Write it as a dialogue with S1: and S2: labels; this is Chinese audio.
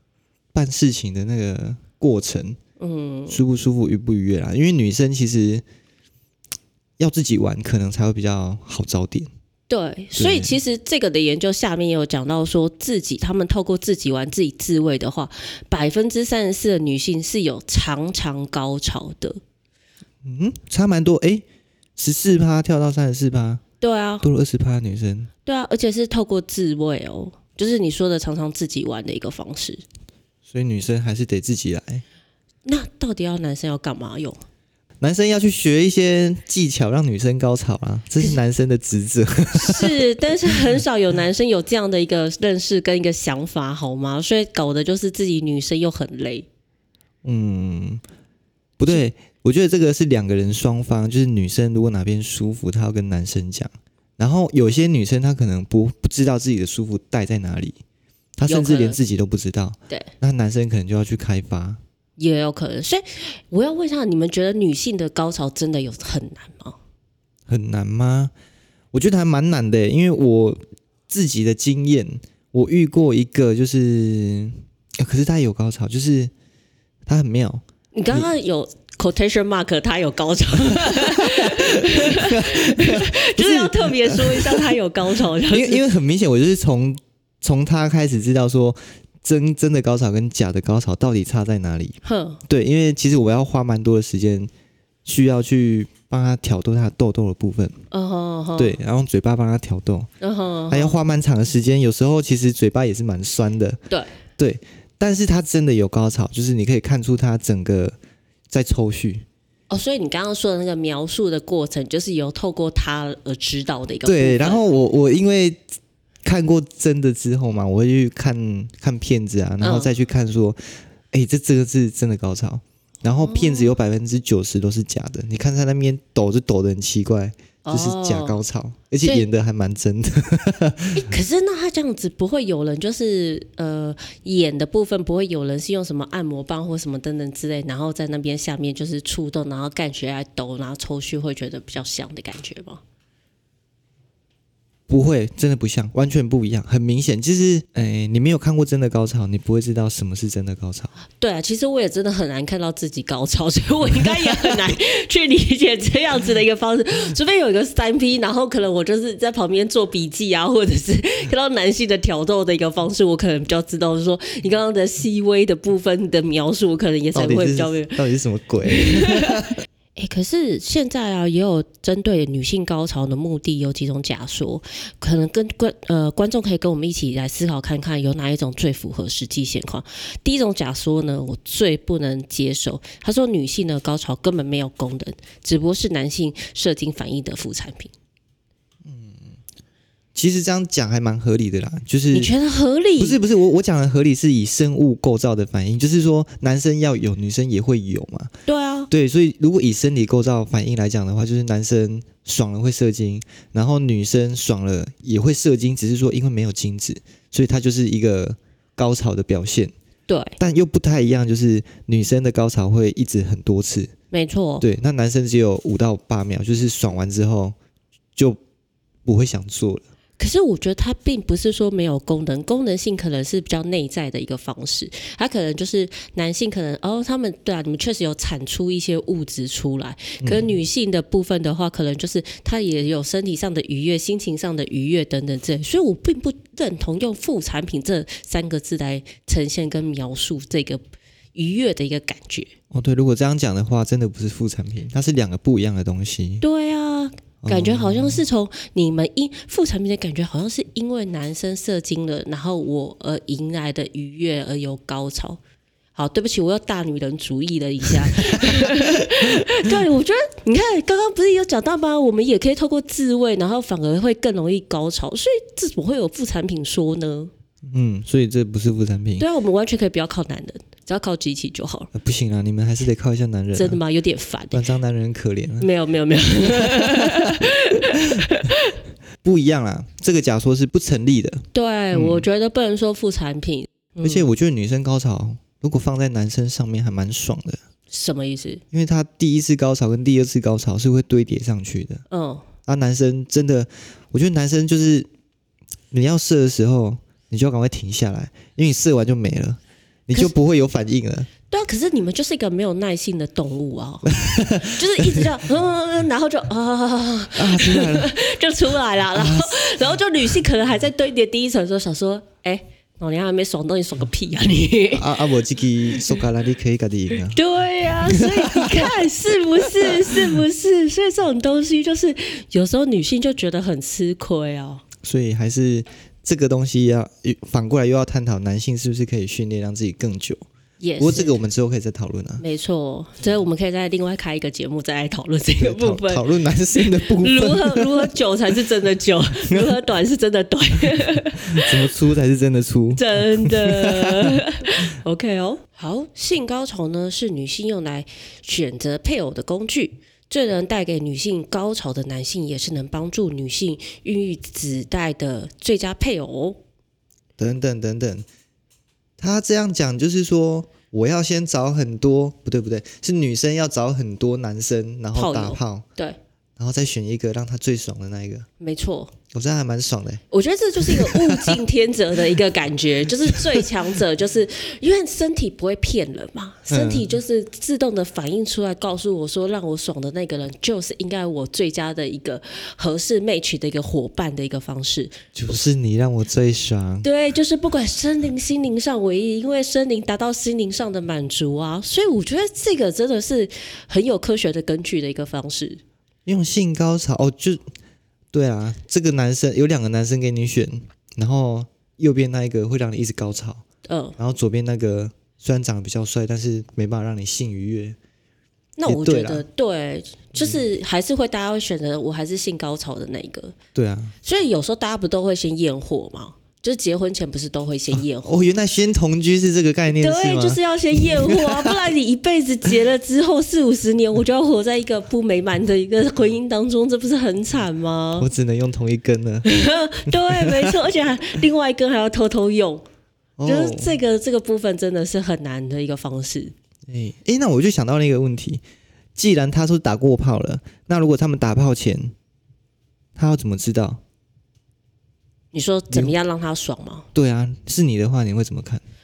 S1: 办事情的那个过程，
S2: 嗯，
S1: 舒不舒服、愉不愉悦啦。因为女生其实要自己玩，可能才会比较好找点。
S2: 对，所以其实这个的研究下面也有讲到说，自己他们透过自己玩自己自慰的话，百分之三十四的女性是有常常高潮的。
S1: 嗯，差蛮多，诶十四趴跳到三十四趴，
S2: 对啊，
S1: 多了二十趴女生。
S2: 对啊，而且是透过自慰哦，就是你说的常常自己玩的一个方式。
S1: 所以女生还是得自己来，
S2: 那到底要男生要干 嘛用？
S1: 男生要去学一些技巧，让女生高潮啊，这是男生的职责。
S2: 是，但是很少有男生有这样的一个认识跟一个想法，好吗？所以搞的就是自己女生又很累。
S1: 嗯，不对，我觉得这个是两个人双方，就是女生如果哪边舒服，她要跟男生讲。然后有些女生她可能不不知道自己的舒服带在哪里，她甚至
S2: 有可
S1: 连
S2: 能
S1: 自己都不知道。
S2: 对，
S1: 那男生可能就要去开发。
S2: 也有可能，所以我要问一下，你们觉得女性的高潮真的有很难吗？
S1: 很难吗？我觉得还蛮难的耶，因为我自己的经验，我遇过一个就是，呃可是她也有高潮，就是她很妙，
S2: 你刚刚有 quotation mark，他 有高潮，就是要特别说一下他有高潮，因
S1: 因为因为很明显，我就是从从她开始知道说。真真的高潮跟假的高潮到底差在哪里？
S2: 哼，
S1: 对，因为其实我要花蛮多的时间，需要去帮她挑逗她的痘痘的部分，
S2: 嗯哼哼，
S1: 对，然后用嘴巴帮她挑逗，
S2: 嗯哼，
S1: 还要花蛮长的时间，有时候其实嘴巴也是蛮酸的，
S2: 对
S1: 对，但是他真的有高潮，就是你可以看出他整个在抽蓄，
S2: 哦，所以你刚刚说的那个描述的过程，就是由透过他而知道的一个部分
S1: 对，然后我我因为看过真的之后嘛，我会去看看片子啊，然后
S2: 嗯哦
S1: 再去看说，哎、这这个是真的高潮。然后片子有百分之九十都是假的，你看他那边抖就抖的很奇怪，就是假
S2: 哦
S1: 高潮，而且
S2: 所以
S1: 演的还蛮真的。
S2: 诶可是那他这样子不会有人就是呃演的部分不会有人是用什么按摩棒或什么等等之类，然后在那边下面就是触动，然后干血来抖，然后抽蓄会觉得比较香的感觉吗？
S1: 不会，真的不像，完全不一样，很明显。就是，哎，你没有看过真的高潮，你不会知道什么是真的高潮。
S2: 对啊，其实我也真的很难看到自己高潮， 所以我应该也很难去理解这样子的一个 方式，除非有一个三 P，然后可能我就是在旁边做笔记啊，或者是看到男性的挑逗的一个方式，我可能比较知道说你刚刚的细微的部分你的描述，我可能也才
S1: 到底
S2: 会
S1: 是
S2: 比较。
S1: 到底是什么鬼？
S2: 哎、可是现在啊，也有针对女性高潮的目的有几种假说，可能跟观呃观众可以跟我们一起来思考看看，有哪一种最符合实际现况。第一种假说呢，我最不能接受，他说女性的高潮根本没有功能，只不过是男性射精反应的副产品。
S1: 其实这样讲还蛮合理的啦，就是
S2: 你觉得合理？
S1: 不是不是，我我讲的合理是以生物构造的反应，就是说男生要有，女生也会有嘛。
S2: 对啊，
S1: 对，所以如果以生理构造反应来讲的话，就是男生爽了会射精，然后女生爽了也会射精，只是说因为没有精子，所以它就是一个高潮的表现。
S2: 对，
S1: 但又不太一样，就是女生的高潮会一直很多次，哦
S2: 没错。
S1: 对，那男生只有五到八秒，就是爽完之后就不会想做了。
S2: 可是我觉得它并不是说没有功能，功能性可能是比较内在的一个方式，它可能就是男性可能哦，他们对啊，你们确实有产出一些物质出来，可是女性的部分的话，可能就是她也有身体上的愉悦、心情上的愉悦等等这，所以我并不认同用副产品这三个字来呈现跟描述这个愉悦的一个感觉。
S1: 哦，对，如果这样讲的话，真的不是副产品，它是两个不一样的东西。
S2: 对啊，感
S1: 嗯
S2: 觉好像是从你们因副产品的感觉，好像是因为男生射精了，然后我而迎来的愉悦而有高潮。好，对不起，我又大女人主义了一下。 对，我觉得你看，刚刚不是有讲到吗？我们也可以透过自慰，然后反而会更容易高潮，所以这怎么会有副产品说呢？
S1: 嗯，所以这不是副产品。
S2: 对啊，我们完全可以不要靠男人，只要靠机器就好了。
S1: 呃不行啊，你们还是得靠一下男人、啊。
S2: 真的吗？有点烦、欸
S1: 不然这样男人很可怜啊。
S2: 没有，没有，没有。
S1: 不一样啦，这个假说是不成立的。
S2: 对，我觉得不能说副产品。嗯
S1: 嗯而且我觉得女生高潮如果放在男生上面还蛮爽的，
S2: 什么意思？
S1: 因为他第一次高潮跟第二次高潮是会堆叠上去的。
S2: 嗯，
S1: 啊，男生真的，我觉得男生就是你要射的时候，你就要赶快停下来，因为你射完就没了。你就不会有反应了，
S2: 对啊，可是你们就是一个没有耐性的动物啊， 就是一直就嗯嗯，嗯，然后就啊
S1: 啊，出来了，
S2: 就出来
S1: 啊
S2: 了，然后然后就女性可能还在堆叠第一层的时候，想说，哎，老娘还没爽到你，爽个屁啊你！。
S1: 啊啊！我自己手卡拉你可以搞得赢啊
S2: 对呀、所以你看是不是？是不是？所以这种东西就是有时候女性就觉得很吃亏哦。
S1: 所以还是这个东西要反过来又要探讨男性是不是可以训练让自己更久。
S2: 也
S1: 不过这
S2: 是
S1: 个我们之后可以再讨论啊，
S2: 没错，所以我们可以再另外开一个节目再来讨论这个 部
S1: 讨
S2: 分。
S1: 讨论男性的部
S2: 如
S1: 分，
S2: 何如何久才是真的久，如何短是真的短，
S1: 怎么粗才是真的粗。
S2: 真的。OK 哦，好，性高潮呢是女性用来选择配偶的工具。最能带给女性高潮的男性，也是能帮助女性孕育子代的最佳配偶哦。
S1: 等等等等，他这样讲就是说，我要先找很多，不对不对，是女生要找很多男生，然后
S2: 炮
S1: 打
S2: 友
S1: 炮，
S2: 对，
S1: 然后再选一个让他最爽的那一个。
S2: 没错，
S1: 我这样还蛮爽的欸，
S2: 我觉得这就是一个物竞天择的一个 感觉，就是最强者，就是因为身体不会骗人嘛，
S1: 嗯
S2: 身体就是自动的反应出来，告诉我说让我爽的那个人就是应该我最佳的一个合适 match 的一个伙伴的一个方式。
S1: 就是你让我最爽。
S2: 对，就是不管身灵心灵上，唯一因为身灵达到心灵上的满足啊，所以我觉得这个真的是很有科学的根据的一个方式。
S1: 用性高潮哦，就对啊，这个男生有两个男生给你选，然后右边那一个会让你一直高潮，
S2: 嗯，
S1: 然后左边那个虽然长得比较帅，但是没办法让你性愉悦。
S2: 那
S1: 也
S2: 我
S1: 对
S2: 觉
S1: 啦
S2: 得对，就是还是会大家会选择我还是性高潮的那一个。
S1: 对啊，
S2: 所以有时候大家不都会先验货吗？就是结婚前不是都会先 验货？
S1: 哦，原来先同居是这个概念是
S2: 对，
S1: 吗？
S2: 就是要先验 货啊，不然你一辈子结了之后四五十年，我就要活在一个不美满的一个婚姻当中，这不是很惨吗？
S1: 我只能用同一根了。
S2: 对，没错，而且还另外一根还要偷偷用，
S1: 哦，
S2: 就是这个这个部分真的是很难的一个方式。
S1: 哎哎，那我就想到了一个问题：既然他说打过炮了，那如果他们打炮前，他要怎么知道？
S2: 你说怎么样让他爽吗？
S1: 对啊，是你的话，你会怎么看？